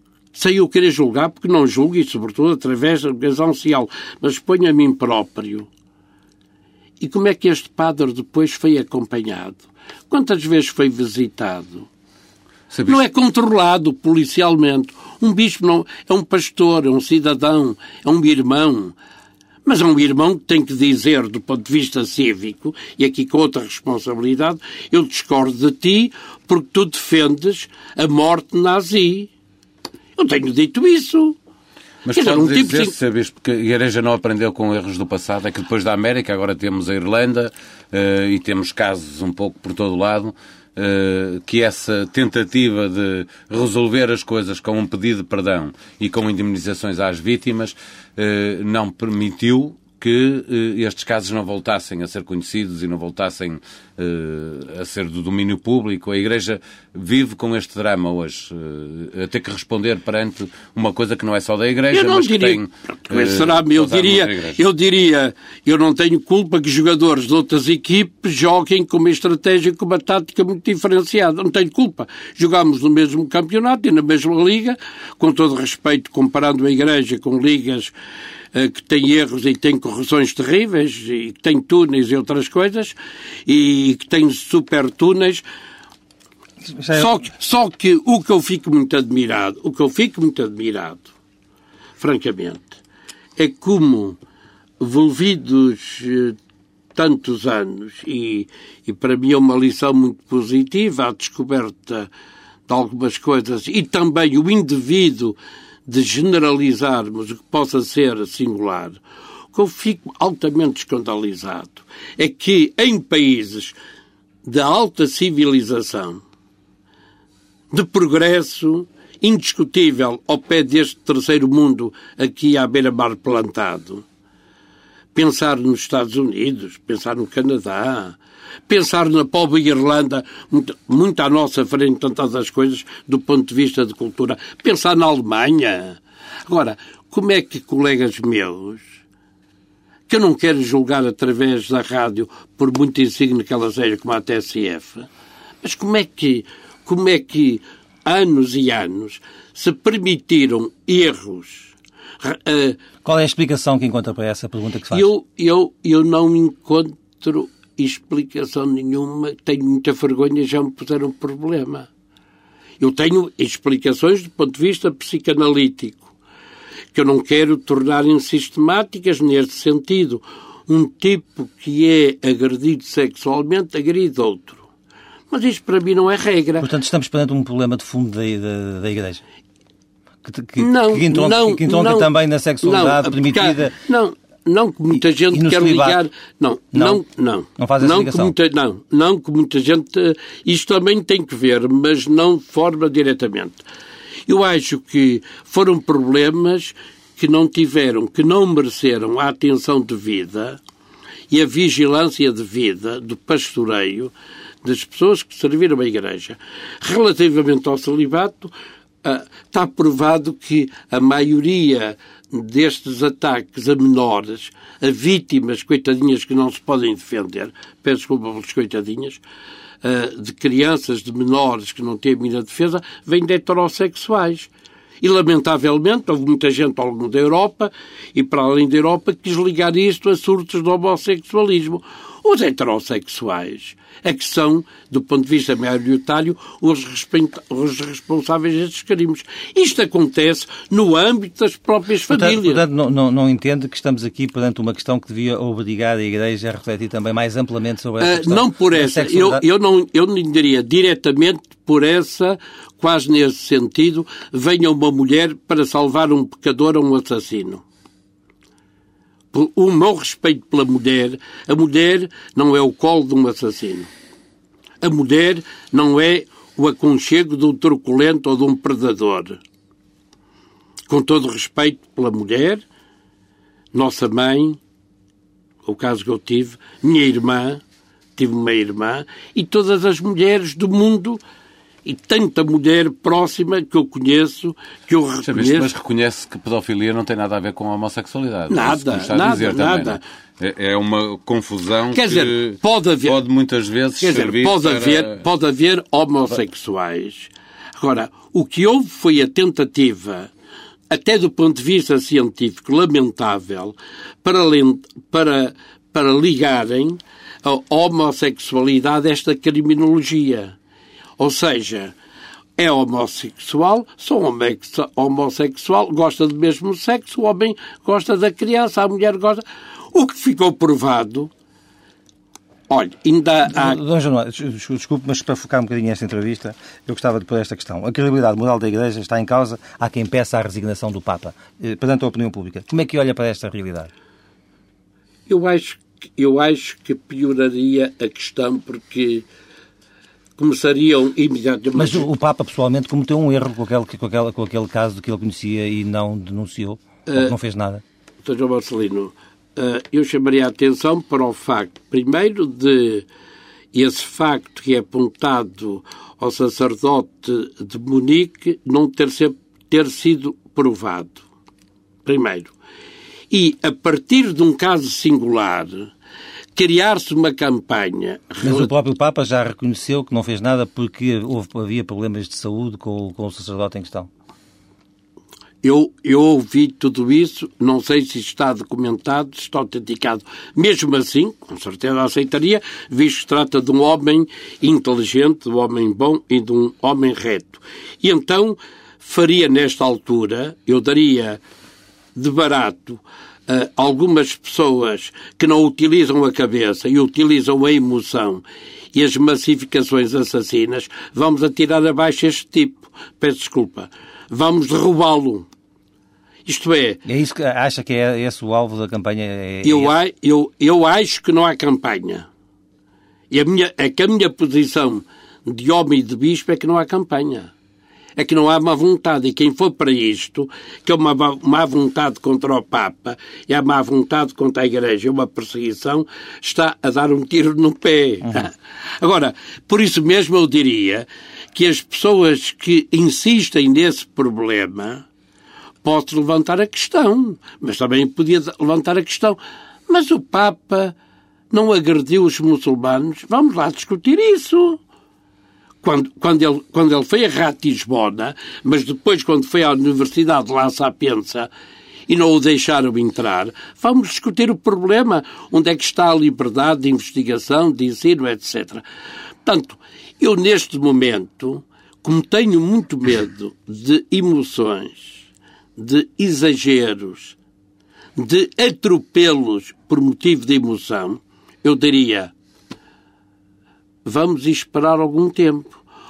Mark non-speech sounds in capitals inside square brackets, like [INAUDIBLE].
sem eu querer julgar, porque não julgo, e sobretudo através da educação social, mas ponho a mim próprio. E como é que este padre depois foi acompanhado? Quantas vezes foi visitado? Sabes? Não é controlado policialmente. Um bispo não é um pastor, é um cidadão, é um irmão. Mas é um irmão que tem que dizer, do ponto de vista cívico, e aqui com outra responsabilidade, eu discordo de ti porque tu defendes a morte nazi. Eu tenho dito isso. Mas pode um tipo dizer, sabes, porque a Igreja não aprendeu com erros do passado, é que depois da América agora temos a Irlanda uh, e temos casos um pouco por todo o lado. Uh, que essa tentativa de resolver as coisas com um pedido de perdão e com indemnizações às vítimas uh, não permitiu que eh, estes casos não voltassem a ser conhecidos e não voltassem eh, a ser do domínio público. A Igreja vive com este drama hoje, eh, a ter que responder perante uma coisa que não é só da Igreja, eu não mas diria, que tem... será, eu diria, eu diria, eu não tenho culpa que jogadores de outras equipes joguem com uma estratégia, com uma tática muito diferenciada. Não tenho culpa. Jogámos no mesmo campeonato e na mesma liga, com todo respeito, comparando a Igreja com ligas que tem erros e tem correções terríveis, e que tem túneis e outras coisas, e que tem super túneis. É só que, só que o que eu fico muito admirado, o que eu fico muito admirado, francamente, é como, envolvidos eh, tantos anos, e, e para mim é uma lição muito positiva, a descoberta de algumas coisas, e também o indivíduo de generalizarmos o que possa ser singular, o que eu fico altamente escandalizado é que em países de alta civilização, de progresso indiscutível ao pé deste terceiro mundo aqui à beira-mar plantado, pensar nos Estados Unidos, pensar no Canadá, pensar na pobre Irlanda, muito, muito à nossa frente, tantas as coisas, do ponto de vista de cultura, pensar na Alemanha. Agora, como é que colegas meus, que eu não quero julgar através da rádio, por muito insigne que ela seja, como a TSF, mas como é que, como é que anos e anos se permitiram erros qual é a explicação que encontra para essa pergunta que faz? Eu, eu, eu não encontro explicação nenhuma. Tenho muita vergonha, já me puseram um problema. Eu tenho explicações do ponto de vista psicanalítico, que eu não quero tornar insistemáticas neste sentido. Um tipo que é agredido sexualmente agride outro. Mas isto para mim não é regra. Portanto, estamos perante um problema de fundo da, da, da Igreja. Que, que, não, que entronca, não, que entronca não, também na sexualidade não, permitida. Não, não que muita gente quer ligar. Não, não, não. Não faz essa não que muita, Não, não que muita gente. Isto também tem que ver, mas não forma diretamente. Eu acho que foram problemas que não tiveram, que não mereceram a atenção devida e a vigilância devida do pastoreio das pessoas que serviram a Igreja. Relativamente ao celibato, está provado que a maioria destes ataques a menores, a vítimas, coitadinhas que não se podem defender, peço desculpa pelas coitadinhas, ah, de crianças, de menores que não têm a mínima defesa, vêm de heterossexuais. E, lamentavelmente, houve muita gente ao longo da Europa e para além da Europa que quis ligar isto a surtos do homossexualismo. Os heterossexuais é que são, do ponto de vista maioritário, os, os responsáveis destes crimes. Isto acontece no âmbito das próprias famílias. Portanto, não, não, não entende que estamos aqui perante uma questão que devia obrigar a Igreja a refletir também mais amplamente sobre essa uh, questão? Não por essa. Eu, eu, não, eu não diria diretamente por essa, quase nesse sentido, venha uma mulher para salvar um pecador ou um assassino o meu respeito pela mulher, a mulher não é o colo de um assassino. A mulher não é o aconchego de um truculento ou de um predador. Com todo respeito pela mulher, nossa mãe, o caso que eu tive, minha irmã, tive uma irmã, e todas as mulheres do mundo e tanta mulher próxima que eu conheço, que eu reconheço. Mas reconhece que pedofilia não tem nada a ver com a homossexualidade. Nada, é nada, nada. É, é uma confusão quer dizer, pode, haver, pode muitas vezes quer dizer, pode para... haver, pode haver homossexuais. Agora, o que houve foi a tentativa, até do ponto de vista científico, lamentável, para, para, para ligarem a homossexualidade a esta criminologia. Ou seja, é homossexual, sou homossexual, gosta do mesmo sexo, o homem gosta da criança, a mulher gosta. O que ficou provado. Olha, ainda há. Dom Januário, desculpe, mas para focar um bocadinho esta entrevista, eu gostava de pôr esta questão. A credibilidade moral da Igreja está em causa. Há quem peça a resignação do Papa, eh, perante a opinião pública. Como é que olha para esta realidade? Eu acho, eu acho que pioraria a questão porque começariam imediatamente. Mas o, Papa pessoalmente cometeu um erro com aquele, com aquele, com aquele caso que ele conhecia e não denunciou? Uh, não fez nada? Sr. Marcelino, uh, eu chamaria a atenção para o facto, primeiro, de esse facto que é apontado ao sacerdote de Munique não ter, ser, ter sido provado. Primeiro. E, a partir de um caso singular, criar-se uma campanha. Mas o próprio Papa já reconheceu que não fez nada porque houve, havia problemas de saúde com, com o sacerdote em questão. Eu, eu ouvi tudo isso, não sei se está documentado, se está autenticado. Mesmo assim, com certeza aceitaria, visto que se trata de um homem inteligente, de um homem bom e de um homem reto. E então faria nesta altura, eu daria de barato uh, algumas pessoas que não utilizam a cabeça e utilizam a emoção e as massificações assassinas, vamos atirar abaixo este tipo. Peço desculpa. Vamos derrubá-lo. Isto é. É isso que acha que é esse o alvo da campanha? É, é eu, eu, eu acho que não há campanha. E a minha, é que a minha posição de homem e de bispo é que não há campanha é que não há má vontade. E quem for para isto, que é uma má vontade contra o Papa e a má vontade contra a Igreja, uma perseguição, está a dar um tiro no pé. Uhum. [LAUGHS] Agora, por isso mesmo eu diria que as pessoas que insistem nesse problema podem levantar a questão, mas também podia levantar a questão. Mas o Papa não agrediu os muçulmanos? Vamos lá discutir isso quando, quando, ele, quando ele foi a Ratisbona, mas depois quando foi à Universidade de La Sapienza e não o deixaram entrar, vamos discutir o problema, onde é que está a liberdade de investigação, de ensino, etc. Portanto, eu neste momento como tenho muito medo de emoções, de exageros, de atropelos por motivo de emoção, eu diria vamos esperar algum tempo.